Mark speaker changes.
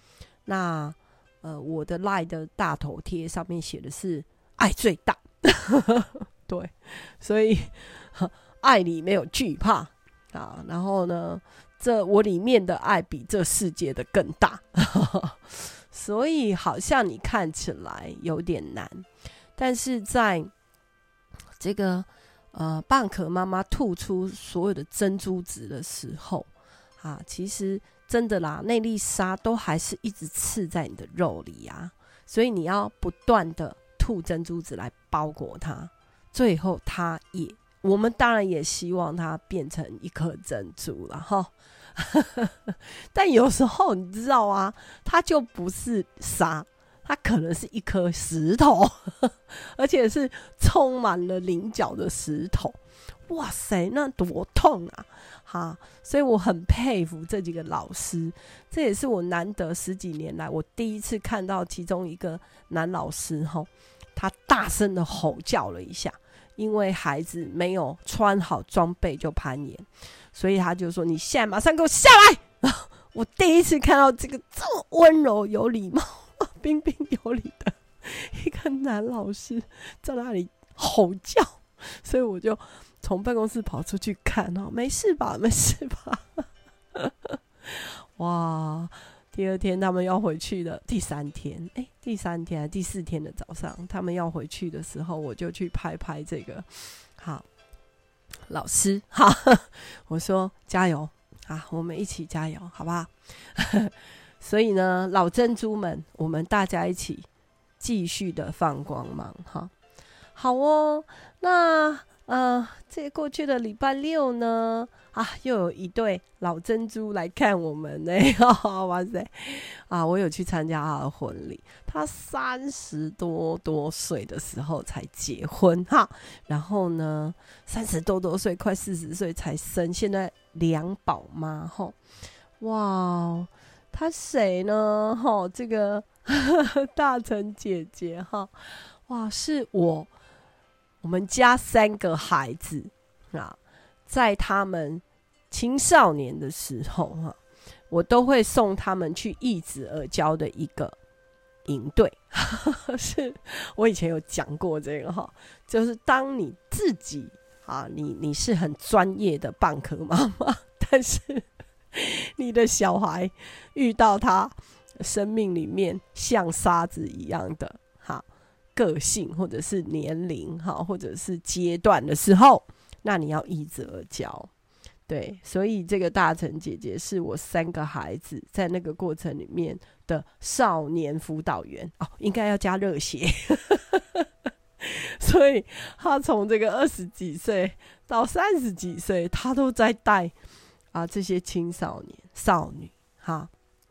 Speaker 1: 那呃，我的爱的大头贴上面写的是“爱最大”，对，所以爱里没有惧怕啊。然后呢，这我里面的爱比这世界的更大，所以好像你看起来有点难，但是在这个。呃，蚌壳妈妈吐出所有的珍珠子的时候，啊，其实真的啦，那粒沙都还是一直刺在你的肉里啊，所以你要不断的吐珍珠子来包裹它，最后它也，我们当然也希望它变成一颗珍珠了哈。但有时候你知道啊，它就不是沙。它可能是一颗石头，而且是充满了棱角的石头。哇塞，那多痛啊！哈，所以我很佩服这几个老师。这也是我难得十几年来，我第一次看到其中一个男老师哈，他大声的吼叫了一下，因为孩子没有穿好装备就攀岩，所以他就说：“你现在马上给我下来！” 我第一次看到这个这么温柔有礼貌。彬彬有礼的一个男老师在那里吼叫，所以我就从办公室跑出去看哦，没事吧？没事吧？哇！第二天他们要回去的，第三天，哎，第三天还第四天的早上，他们要回去的时候，我就去拍拍这个，好，老师，好，我说加油啊，我们一起加油，好不好？所以呢，老珍珠们，我们大家一起继续的放光芒哈。好哦，那呃，这过去的礼拜六呢，啊，又有一对老珍珠来看我们呢。哇塞，啊，我有去参加他的婚礼。他三十多多岁的时候才结婚哈，然后呢，三十多多岁，快四十岁才生，现在两宝妈哈。哇。他谁呢？哈，这个呵 呵大成姐姐哈，哇，是我我们家三个孩子啊，在他们青少年的时候哈，我都会送他们去易子而教的一个营队，是我以前有讲过这个哈，就是当你自己啊，你你是很专业的蚌壳妈妈，但是。你的小孩遇到他生命里面像沙子一样的个性，或者是年龄哈，或者是阶段的时候，那你要依着而教。对，所以这个大成姐姐是我三个孩子在那个过程里面的少年辅导员哦，应该要加热血。所以他从这个二十几岁到三十几岁，他都在带啊这些青少年少女哈。